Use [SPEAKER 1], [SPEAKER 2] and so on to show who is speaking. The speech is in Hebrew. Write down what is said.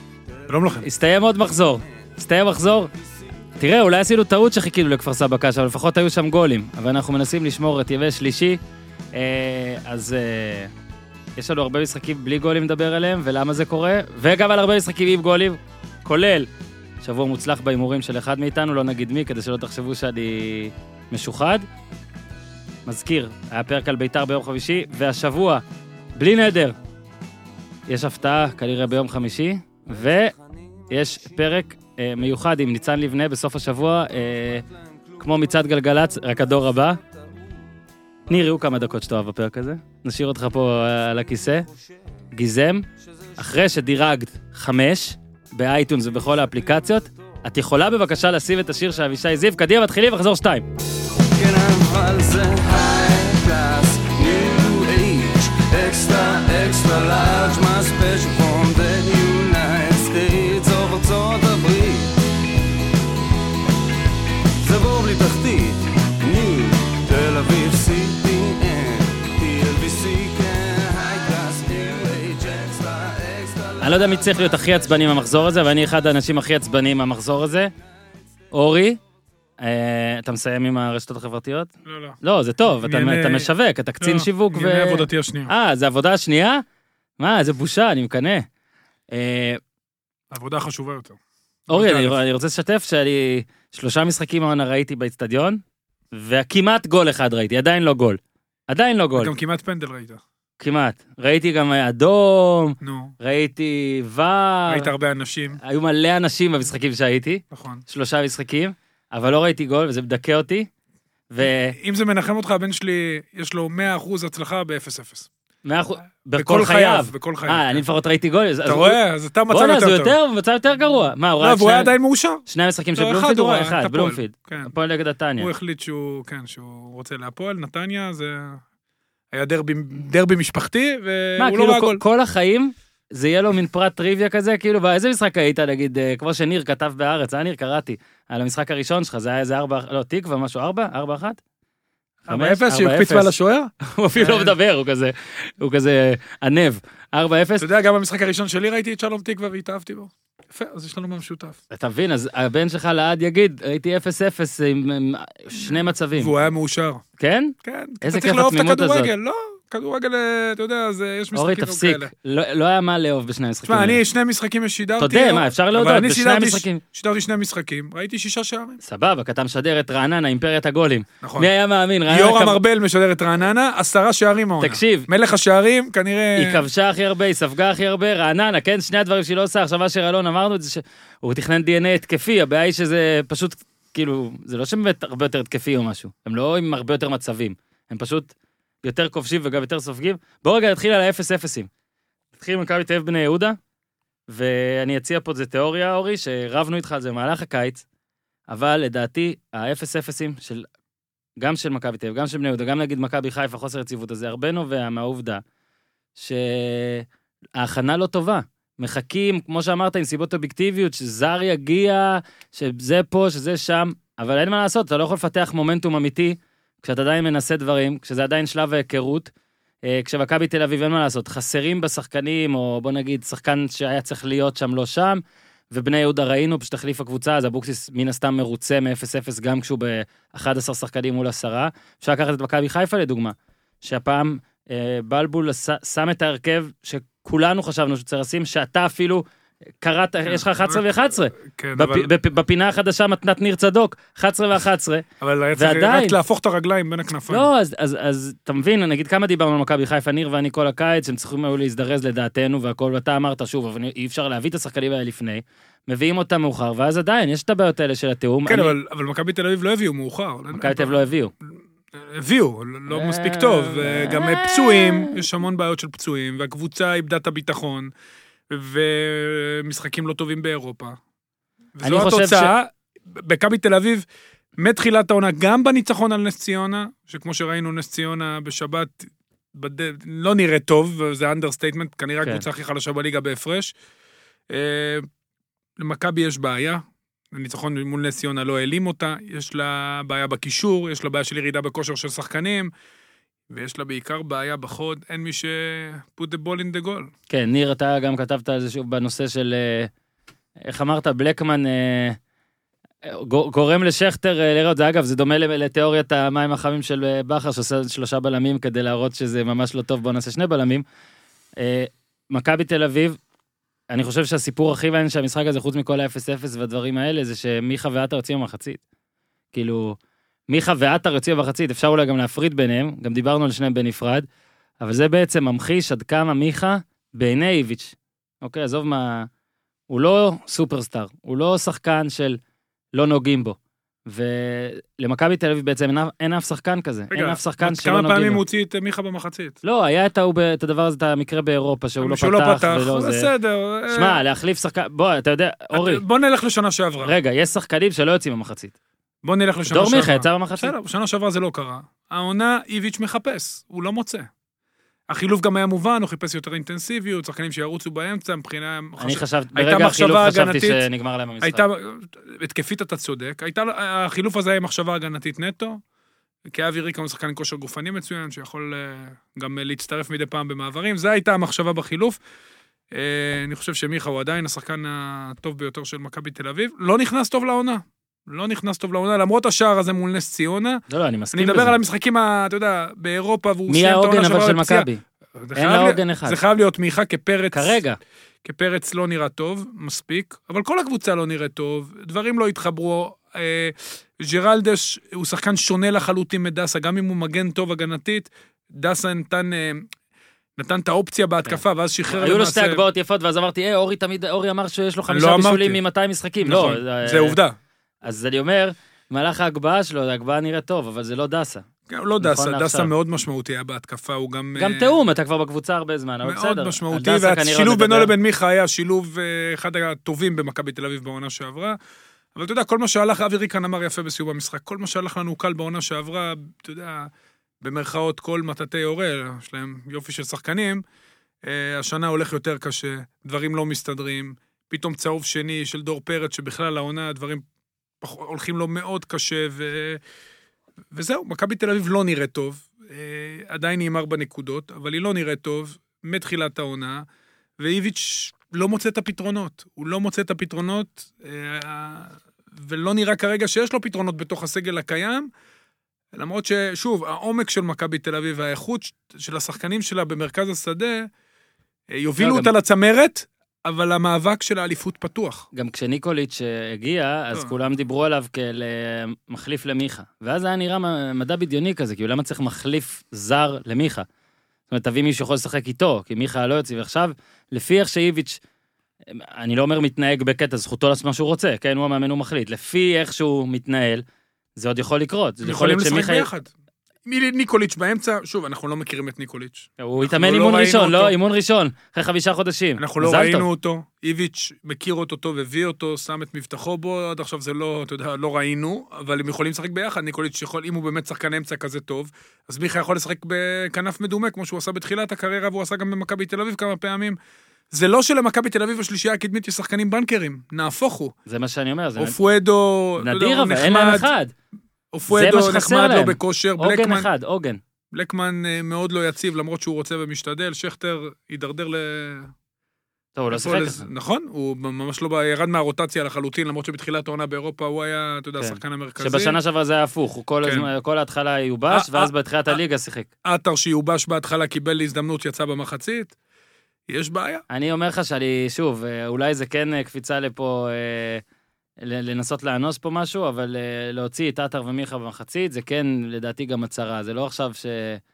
[SPEAKER 1] שלום לכם.
[SPEAKER 2] הסתיים עוד מחזור, הסתיים מחזור. תראה, אולי עשינו טעות שחיכינו לכפר סבא קשה, אבל לפחות היו שם גולים, אבל אנחנו מנסים לשמור את ימי שלישי, אה, אז אה, יש לנו הרבה משחקים בלי גולים לדבר עליהם, ולמה זה קורה, וגם על הרבה משחקים עם גולים, כולל שבוע מוצלח בהימורים של אחד מאיתנו, לא נגיד מי, כדי שלא תחשבו שאני משוחד. מזכיר, היה פרק על בית"ר ביום חמישי, והשבוע, בלי נדר, יש הפתעה כנראה ביום חמישי, ויש פרק אה, מיוחד עם ניצן לבנה בסוף השבוע, אה, כמו מצעד גלגלצ, רק הדור הבא. ניר, יהיו כמה דקות שתאהב בפרק הזה. נשאיר אותך פה אה, על הכיסא. גיזם, אחרי שדירגת חמש באייטונס ובכל האפליקציות, את יכולה בבקשה לשים את השיר של אבישי זיו. קדימה, מתחילים, מחזור שתיים.
[SPEAKER 3] כן אבל זה high class, new age, extra extra large, my special from the United States, או ארצות הברית. זה בור בלי תחתית, ניו, תל אביב, CDN, TLBC, כן, high class, new age, extra extra large.
[SPEAKER 2] אני לא יודע מי צריך להיות הכי עצבני מהמחזור הזה, ואני אחד האנשים הכי עצבניים מהמחזור הזה. אורי, אה, אתה מסיים עם הרשתות החברתיות?
[SPEAKER 1] לא, לא.
[SPEAKER 2] לא, זה טוב, אתה,
[SPEAKER 1] ענייני-
[SPEAKER 2] אתה משווק, אתה קצין
[SPEAKER 1] לא,
[SPEAKER 2] שיווק ו...
[SPEAKER 1] ענייני עבודתי השנייה.
[SPEAKER 2] אה, זה עבודה שנייה? מה, איזה בושה, אני מקנא. אה,
[SPEAKER 1] עבודה חשובה יותר.
[SPEAKER 2] אורי,
[SPEAKER 1] תודה
[SPEAKER 2] אני,
[SPEAKER 1] לך.
[SPEAKER 2] אני רוצה לשתף שאני שלושה משחקים העונה ראיתי באצטדיון, וכמעט גול אחד ראיתי, עדיין לא גול. עדיין לא גול,
[SPEAKER 1] גם כמעט פנדל ראית.
[SPEAKER 2] כמעט. ראיתי גם אדום,
[SPEAKER 1] נו.
[SPEAKER 2] ראיתי ור,
[SPEAKER 1] ראית הרבה אנשים,
[SPEAKER 2] היו מלא אנשים במשחקים שהייתי,
[SPEAKER 1] נכון.
[SPEAKER 2] שלושה משחקים, אבל לא ראיתי גול, וזה מדכא אותי. ומאה
[SPEAKER 1] אם זה מנחם אותך, הבן שלי, יש לו 100% הצלחה ב-0-0.
[SPEAKER 2] אחוז, בכל חייו.
[SPEAKER 1] בכל חייו. כן.
[SPEAKER 2] אה, אני לפחות ראיתי גול. אז
[SPEAKER 1] אתה
[SPEAKER 2] הוא-
[SPEAKER 1] רואה? אז אתה מצב
[SPEAKER 2] בואנה, אז
[SPEAKER 1] יותר
[SPEAKER 2] הוא
[SPEAKER 1] טוב.
[SPEAKER 2] יותר, הוא מצב יותר גרוע. מה, הוא
[SPEAKER 1] לא,
[SPEAKER 2] ראה
[SPEAKER 1] והוא היה
[SPEAKER 2] את שני-
[SPEAKER 1] עדיין מאושר.
[SPEAKER 2] שני המשחקים של
[SPEAKER 1] לא, אחד
[SPEAKER 2] בלומפיד? הוא ראה
[SPEAKER 1] את
[SPEAKER 2] אחד,
[SPEAKER 1] הפועל.
[SPEAKER 2] בלומפיד.
[SPEAKER 1] כן.
[SPEAKER 2] הפועל נגד נתניה.
[SPEAKER 1] הוא החליט שהוא, כן, שהוא רוצה להפועל, נתניה, זה... היה דרבי, דרבי משפחתי,
[SPEAKER 2] מה,
[SPEAKER 1] והוא לא
[SPEAKER 2] כאילו
[SPEAKER 1] ראה
[SPEAKER 2] כל-
[SPEAKER 1] גול.
[SPEAKER 2] כל החיים זה יהיה לו מין פרט טריוויה כזה, כאילו, באיזה משחק היית, נגיד, אה, כמו שניר כתב בהארץ, אה, ניר, קראתי, על המשחק הראשון שלך, זה היה איזה ארבע, לא, תקווה, משהו, ארבע? ארבע אחת? חמש?
[SPEAKER 1] 4-0,
[SPEAKER 2] ארבע
[SPEAKER 1] שהקפיץ
[SPEAKER 2] אפס.
[SPEAKER 1] מעל כן. השוער?
[SPEAKER 2] הוא אפילו לא מדבר, הוא כזה, הוא כזה אה, ענב. ארבע אפס.
[SPEAKER 1] אתה יודע, גם במשחק הראשון שלי ראיתי את שלום תקווה והתאהבתי בו. יפה, אז יש לנו מה משותף.
[SPEAKER 2] אתה מבין, אז הבן שלך לעד יגיד, הייתי אפס אפס עם עם שני מצבים.
[SPEAKER 1] והוא היה מאושר.
[SPEAKER 2] כן?
[SPEAKER 1] כן,
[SPEAKER 2] איזה
[SPEAKER 1] אתה צריך
[SPEAKER 2] כיף
[SPEAKER 1] לאהוב את
[SPEAKER 2] התמימות הזאת.
[SPEAKER 1] הכדורגל, לא, כדורגל, אה, אתה יודע, זה, יש
[SPEAKER 2] אורי,
[SPEAKER 1] משחקים גם
[SPEAKER 2] תפסיק.
[SPEAKER 1] כאלה.
[SPEAKER 2] לא לא היה מה לאהוב בשני המשחקים.
[SPEAKER 1] תשמע,
[SPEAKER 2] האלה.
[SPEAKER 1] אני שני משחקים שידרתי.
[SPEAKER 2] תודה,
[SPEAKER 1] לא?
[SPEAKER 2] מה, אפשר
[SPEAKER 1] אבל
[SPEAKER 2] להודות,
[SPEAKER 1] אני
[SPEAKER 2] בשני
[SPEAKER 1] שידרתי ש-
[SPEAKER 2] המשחקים.
[SPEAKER 1] שידרתי שני משחקים, ראיתי שישה שערים.
[SPEAKER 2] סבבה, כי אתה משדר את רעננה, אימפריית הגולים.
[SPEAKER 1] נכון.
[SPEAKER 2] מי היה מאמין? רעננה
[SPEAKER 1] יורם
[SPEAKER 2] כב-
[SPEAKER 1] ארבל משדר את רעננה, עשרה שערים העונה.
[SPEAKER 2] תקשיב.
[SPEAKER 1] מלך השערים, כנראה...
[SPEAKER 2] היא כבשה הכי הרבה, היא ספגה הכי הרבה, רעננה, כן? שני הדברים שהיא לא עושה. עכשיו אשר אלון אמרנו את זה, שהוא תכנן דנ"א התקפי, הבעיה היא שזה פשוט, כאילו, זה לא שהם באמת הרבה יותר התקפי או משהו. הם לא עם הרבה יותר מצבים. הם פשוט יותר כובשים וגם יותר סופגים. בואו רגע נתחיל על האפס אפסים. נתחיל עם מכבי תל אביב בני יהודה, ואני אציע פה איזה תיאוריה, אורי, שרבנו איתך על זה במהלך הקיץ, אבל לדעתי, האפס אפסים של... גם של מכבי תל אביב, גם של בני יהודה, גם נגיד מכבי חיפה, חוסר יציבות הזה, הרבה נובע מהעובדה שההכנה לא טובה. מחכים, כמו שאמרת, עם סיבות אובייקטיביות, שזר יגיע, שזה פה, שזה שם, אבל אין מה לעשות, אתה לא יכול לפתח מומנטום אמיתי כשאתה עדיין מנסה דברים, כשזה עדיין שלב ההיכרות. אה, כשמכבי תל אביב, אין מה לעשות, חסרים בשחקנים, או בוא נגיד, שחקן שהיה צריך להיות שם, לא שם, ובני יהודה ראינו, פשוט החליף הקבוצה, אז אבוקסיס מן הסתם מרוצה מ-0-0, גם כשהוא ב-11 שחקנים מול עשרה. אפשר לקחת את מכבי חיפה לדוגמה, שהפעם אה, בלבול עשה- שם את ההרכב שכולנו חשבנו שצריך לשים, שאתה אפילו קראת, יש לך 11 ו-11.
[SPEAKER 1] כן, אבל-
[SPEAKER 2] בפ- בפ- בפינה החדשה מתנת ניר צדוק, 11 ו-11.
[SPEAKER 1] אבל היה צריך
[SPEAKER 2] ועדיין-
[SPEAKER 1] רק להפוך את הרגליים בין הכנפיים.
[SPEAKER 2] לא, אז, אז, אז אתה מבין, נגיד כמה דיברנו על מכבי חיפה, ניר ואני כל הקיץ, שהם צריכים היו להזדרז לדעתנו והכל, ואתה אמרת שוב, אבל אי אפשר להביא את השחקנים האלה לפני, מביאים אותם מאוחר, ואז עדיין יש את הבעיות האלה של התיאום.
[SPEAKER 1] כן,
[SPEAKER 2] אני-
[SPEAKER 1] אבל אבל מכבי תל אביב לא הביאו מאוחר.
[SPEAKER 2] מכבי תל אביב לא הביאו.
[SPEAKER 1] הביאו, לא
[SPEAKER 2] אה,
[SPEAKER 1] מספיק טוב,
[SPEAKER 2] אה.
[SPEAKER 1] גם פצועים, יש המון בעיות של פצועים, והקבוצה איבדה את הביטחון, ומשחקים לא טובים באירופה.
[SPEAKER 2] אני
[SPEAKER 1] וזו
[SPEAKER 2] חושב
[SPEAKER 1] התוצאה, מכבי תל אביב, מתחילת העונה, גם בניצחון על נס ציונה, שכמו שראינו, נס ציונה בשבת בד... לא נראה טוב, וזה אנדרסטייטמנט, כנראה
[SPEAKER 2] כן.
[SPEAKER 1] הקבוצה הכי חלשה בליגה בהפרש. אה, למכבי יש בעיה, הניצחון מול נס ציונה לא העלים אותה, יש לה בעיה בקישור, יש לה בעיה של ירידה בכושר של שחקנים, ויש לה בעיקר בעיה בחוד, אין מי ש... put the ball in the goal.
[SPEAKER 2] כן, ניר, אתה גם כתבת על זה שוב בנושא של, אה, איך אמרת, בלקמן אה, גו- גורם לשכטר אה, לראות, זה אגב, זה דומה ל- לתיאוריית המים החמים של אה, בכר, שעושה שלושה בלמים כדי להראות שזה ממש לא טוב, בוא נעשה שני בלמים. אה, מכבי תל אביב, אני חושב שהסיפור הכי מעניין של המשחק הזה, חוץ מכל ה-0-0 והדברים האלה, זה שמיכה ועטר יוצאים במחצית. כאילו, מיכה ועטר יוצאים במחצית, אפשר אולי גם להפריד ביניהם, גם דיברנו על שניהם בנפרד, אבל זה בעצם ממחיש עד כמה מיכה בעיני איביץ', אוקיי, עזוב מה... הוא לא סופרסטאר, הוא לא שחקן של לא נוגעים בו. ולמכבי תל אביב בעצם אין, אף- אין אף שחקן כזה,
[SPEAKER 1] רגע,
[SPEAKER 2] אין אף שחקן שלא
[SPEAKER 1] כמה
[SPEAKER 2] נוגעים בו.
[SPEAKER 1] פעמים הוא הוציא את מיכה במחצית?
[SPEAKER 2] לא, היה את, ההוא, ב- את הדבר הזה, את המקרה באירופה, שהוא לא פתח,
[SPEAKER 1] שהוא לא פתח,
[SPEAKER 2] ולא זה.
[SPEAKER 1] בסדר. אה,
[SPEAKER 2] שמע, להחליף שחקן, בוא, אתה יודע, אורי,
[SPEAKER 1] בוא נלך לשנה שעברה.
[SPEAKER 2] רגע, יש שחקנים שלא יוצאים במחצית.
[SPEAKER 1] בוא נלך לשנה שעברה.
[SPEAKER 2] דור מיכה יצא במחצית.
[SPEAKER 1] בסדר, בשנה שעברה זה לא קרה. העונה, איביץ' מחפש, הוא לא מוצא. החילוף גם היה מובן, הוא חיפש יותר אינטנסיביות, שחקנים שירוצו באמצע מבחינה...
[SPEAKER 2] אני
[SPEAKER 1] חשב-
[SPEAKER 2] חשבתי,
[SPEAKER 1] הייתה
[SPEAKER 2] ברגע
[SPEAKER 1] מחשבה
[SPEAKER 2] החילוף חשבתי
[SPEAKER 1] הגנתית.
[SPEAKER 2] שנגמר להם המשחק.
[SPEAKER 1] הייתה... התקפית אתה צודק, הייתה... החילוף הזה היה מחשבה הגנתית נטו, כי אבי ריקה הוא שחקן עם כושר גופני מצוין, שיכול אה, גם אה, להצטרף מדי פעם במעברים, זו הייתה המחשבה בחילוף. אה, אני חושב שמיכה הוא עדיין השחקן הטוב ביותר של מכבי תל אביב. לא נכנס טוב לעונה. לא נכנס טוב לעונה, למרות השער הזה מול נס ציונה.
[SPEAKER 2] לא, לא, אני
[SPEAKER 1] אני
[SPEAKER 2] מסכים בזה.
[SPEAKER 1] מדבר על המשחקים, ה- אתה יודע, באירופה, והוא
[SPEAKER 2] מי
[SPEAKER 1] סיים את העונה
[SPEAKER 2] העוגן אבל
[SPEAKER 1] שעברה
[SPEAKER 2] של
[SPEAKER 1] בפציעה.
[SPEAKER 2] מכבי?
[SPEAKER 1] זה
[SPEAKER 2] אין
[SPEAKER 1] חייב
[SPEAKER 2] לה
[SPEAKER 1] להיות-
[SPEAKER 2] עוגן אחד.
[SPEAKER 1] זה חייב להיות מיכה כפרץ.
[SPEAKER 2] כרגע.
[SPEAKER 1] כפרץ לא נראה טוב, מספיק, אבל כל הקבוצה לא נראית טוב, דברים לא התחברו. אה, ג'רלדש הוא שחקן שונה לחלוטין מדסה, גם אם הוא מגן טוב הגנתית, דסה נתן, אה, נתן את האופציה בהתקפה, ואז שחרר
[SPEAKER 2] היו לו שתי הגבהות יפות, ואז אמרתי, אה, אורי תמיד, אורי אמר שיש לו חמישה
[SPEAKER 1] לא
[SPEAKER 2] בישולים
[SPEAKER 1] אמרתי.
[SPEAKER 2] מ-200 משחקים.
[SPEAKER 1] נכון,
[SPEAKER 2] לא, זה-
[SPEAKER 1] זה עובדה.
[SPEAKER 2] אז אני אומר, מהלך ההגבהה שלו, ההגבהה נראית טוב, אבל זה לא דסה.
[SPEAKER 1] כן, לא דסה, דסה
[SPEAKER 2] נכון לעכשיו.
[SPEAKER 1] מאוד משמעותי היה בהתקפה, הוא גם...
[SPEAKER 2] גם
[SPEAKER 1] אה,
[SPEAKER 2] תיאום, אתה כבר בקבוצה הרבה זמן, אבל בסדר.
[SPEAKER 1] מאוד משמעותי,
[SPEAKER 2] על דסה כנראה לא עוד
[SPEAKER 1] והשילוב בינו
[SPEAKER 2] נדבר.
[SPEAKER 1] לבין מיכה היה שילוב אה, אחד הטובים במכבי תל אביב בעונה שעברה. אבל אתה יודע, כל מה שהלך, אבי ריקן אמר יפה בסיום המשחק, כל מה שהלך לנו קל בעונה שעברה, אתה יודע, במרכאות כל מטאטי הורל, יש להם יופי של שחקנים, אה, השנה הולך יותר קשה, דברים לא מסתדרים, פתאום צהוב שני של דור פרץ, שבכלל העונה הדברים פח- הולכים לו מאוד קשה, ו... וזהו, מכבי תל אביב לא נראית טוב, אה, עדיין היא עם ארבע נקודות, אבל היא לא נראית טוב מתחילת העונה, ואיביץ' לא מוצא את הפתרונות. הוא לא מוצא את הפתרונות, אה, ולא נראה כרגע שיש לו פתרונות בתוך הסגל הקיים, למרות ששוב, העומק של מכבי תל אביב והאיכות ש- של השחקנים שלה במרכז השדה, אה, יובילו
[SPEAKER 2] לא,
[SPEAKER 1] אותה
[SPEAKER 2] גם-
[SPEAKER 1] לצמרת, אבל המאבק של האליפות פתוח.
[SPEAKER 2] גם כשניקוליץ' אה, הגיע, אז
[SPEAKER 1] אה.
[SPEAKER 2] כולם דיברו עליו כאל אה, מחליף למיכה. ואז היה נראה מ- מדע בדיוני כזה, כאילו למה צריך מחליף זר למיכה? זאת אומרת, תביא מישהו שיכול לשחק איתו, כי מיכה לא יוצא. ועכשיו, לפי איך שאיביץ', אה, אני לא אומר מתנהג בקטע, זכותו לעשות מה שהוא רוצה, כן, הוא המאמן, הוא מחליט. לפי איך שהוא מתנהל, זה עוד יכול לקרות. זה
[SPEAKER 1] הם
[SPEAKER 2] יכול
[SPEAKER 1] יכולים
[SPEAKER 2] להיות
[SPEAKER 1] לשחק
[SPEAKER 2] שמיכה...
[SPEAKER 1] ביחד. מי- ניקוליץ' באמצע, שוב, אנחנו לא מכירים את ניקוליץ'.
[SPEAKER 2] הוא
[SPEAKER 1] אנחנו
[SPEAKER 2] התאמן
[SPEAKER 1] לא
[SPEAKER 2] אימון
[SPEAKER 1] ראינו
[SPEAKER 2] ראשון,
[SPEAKER 1] אותו.
[SPEAKER 2] לא, אימון ראשון, אחרי חמישה חודשים.
[SPEAKER 1] אנחנו לא
[SPEAKER 2] מזל
[SPEAKER 1] ראינו
[SPEAKER 2] טוב.
[SPEAKER 1] אותו, איביץ' מכיר אותו טוב, הביא אותו, שם את מבטחו בו, עד עכשיו זה לא, אתה יודע, לא ראינו, אבל הם יכולים לשחק ביחד, ניקוליץ' יכול, אם הוא באמת שחקן אמצע כזה טוב, אז מיכה יכול לשחק בכנף מדומה, כמו שהוא עשה בתחילת הקריירה, והוא עשה גם במכבי תל אביב כמה פעמים. זה לא שלמכבי תל אביב השלישייה הקדמית יש שחקנים בנקרים, נהפוך הוא.
[SPEAKER 2] זה מה שאני אומר, זה
[SPEAKER 1] אופואדו, אתה יודע,
[SPEAKER 2] נדיר,
[SPEAKER 1] לא, הוא
[SPEAKER 2] אבל אין להם
[SPEAKER 1] נחמד,
[SPEAKER 2] אחד.
[SPEAKER 1] אופואדו
[SPEAKER 2] זה מה שחסר
[SPEAKER 1] נחמד, לא
[SPEAKER 2] להם. אוקיי,
[SPEAKER 1] בכושר,
[SPEAKER 2] עוגן
[SPEAKER 1] בלקמן
[SPEAKER 2] אחד, עוגן.
[SPEAKER 1] בלקמן אה, מאוד לא יציב, למרות שהוא רוצה ומשתדל, שכטר הידרדר ל...
[SPEAKER 2] טוב, הוא לא
[SPEAKER 1] איפה
[SPEAKER 2] שיחק.
[SPEAKER 1] לז- נכון, הוא ממש לא, ב- ירד מהרוטציה לחלוטין, למרות שבתחילת העונה באירופה הוא היה, אתה יודע,
[SPEAKER 2] כן.
[SPEAKER 1] השחקן המרכזי.
[SPEAKER 2] שבשנה שעברה זה היה הפוך, הוא כל
[SPEAKER 1] כן.
[SPEAKER 2] הזמן, כל ההתחלה יובש,
[SPEAKER 1] אה,
[SPEAKER 2] ואז
[SPEAKER 1] אה,
[SPEAKER 2] בתחילת
[SPEAKER 1] אה.
[SPEAKER 2] הליגה שיחק.
[SPEAKER 1] עטר שיובש בהתחלה קיבל הזדמנות, יצא במחצית. יש בעיה.
[SPEAKER 2] אני אומר לך שאני, שוב, אה, אולי זה כן אה, קפיצה לפה, אה, ל- לנסות לאנוס פה משהו, אבל אה, להוציא את עטר ומיכה במחצית, זה כן, לדעתי, גם הצהרה. זה לא עכשיו ש...